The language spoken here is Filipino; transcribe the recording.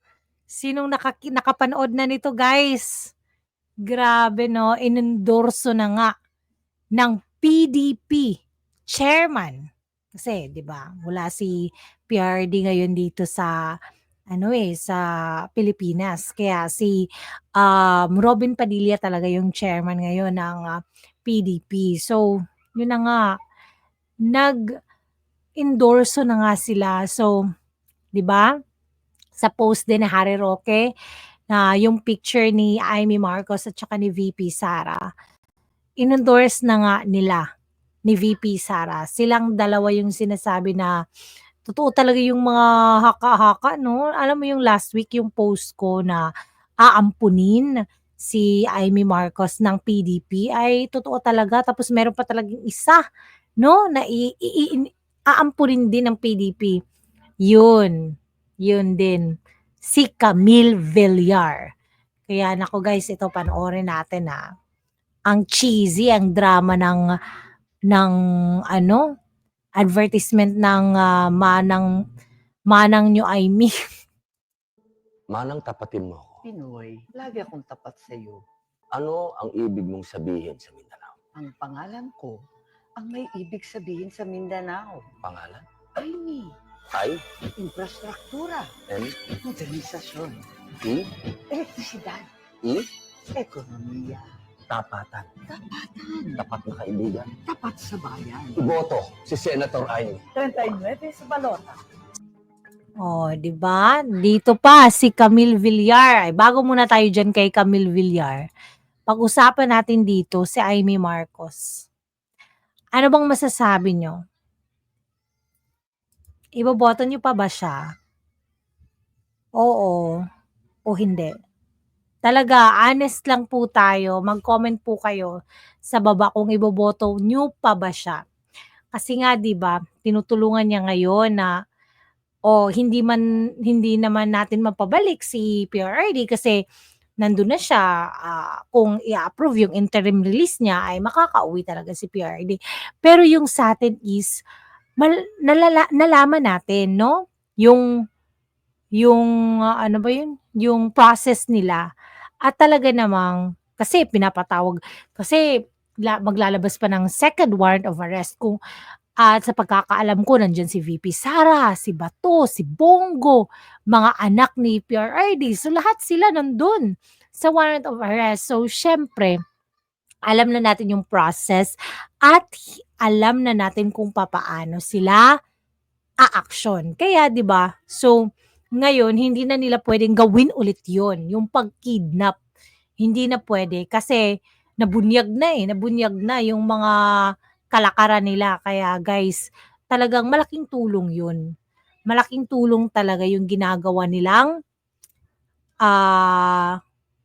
sinong nakaki nakapanood na nito guys? Grabe 'no, inendorso na nga ng PDP chairman. Kasi 'di ba, wala si PRD ngayon dito sa ano, eh, sa Pilipinas. Kaya si, um, Robin Padilla talaga yung chairman ngayon ng, ah, PDP. So, yun na nga, nag-endorso na nga sila. So, 'di ba, sa post din ni Harry Roque na yung picture ni Amy Marcos at saka ni VP Sara, inendorse na nga nila ni VP Sara. Silang dalawa yung sinasabi na totoo talaga yung mga haka-haka 'no. Alam mo yung last week yung post ko na aampunin si Amy Marcos ng PDP ay totoo talaga. Tapos meron pa talagang isa 'no, na i i aampunin din ng PDP. Yun, yun din, si Camille Villar. Kaya naku guys, ito panoorin natin, ah. Ang cheesy, ang drama ng ng ano, advertisement ng, ah, manang manang niyo Amy. Manang tapatin mo ako. Pinoy, lagi akong tapat sa iyo. Ano ang ibig mong sabihin sa Mindanao? Ang pangalan ko, ang may ibig sabihin sa Mindanao. Pangalan? Ay ni, Ay, infrastruktura, N, modernisasyon, E, elektrisidad, E, ekonomiya, tapatan. tapatan, Tapat na kaibigan. tapat sa bayan. Iboto si Senator Amy. 39 sa balota. Oh, 'di ba? Dito pa si Camille Villar. Ay, bago muna tayo diyan kay Camille Villar. Pag-usapan natin dito si Amy Marcos. Ano bang masasabi nyo? Iboboto nyo pa ba siya? Oo o hindi? Talaga, honest lang po tayo. Mag-comment po kayo sa baba kung iboboto nyo pa ba siya. Kasi nga 'di ba, tinutulungan niya ngayon na o hindi man hindi naman natin mapabalik si PRRD kasi nandun na siya, ah, kung i-approve yung interim release niya ay makakauwi talaga si PRRD. Pero yung sa'tin is mal nalala nalaman natin 'no, yung yung, ah, ano ba yun, yung process nila. At talaga namang kasi pinapatawag kasi la maglalabas pa ng second warrant of arrest. Kung at sa pagkakaalam ko nandiyan si VP Sara, si Bato, si Bongo, mga anak ni PRRD. So, lahat sila nandun sa warrant of arrest. So, siyempre, alam na natin yung process at alam na natin kung papaano sila aaksyon. Kaya 'di ba, so ngayon hindi na nila puwedeng gawin ulit yun, yung pag-kidnap. Hindi na puwede kasi nabunyag na, eh, nabunyag na yung mga kalakaran nila. Kaya guys, talagang malaking tulong yun. Malaking tulong talaga yung ginagawa nilang ah,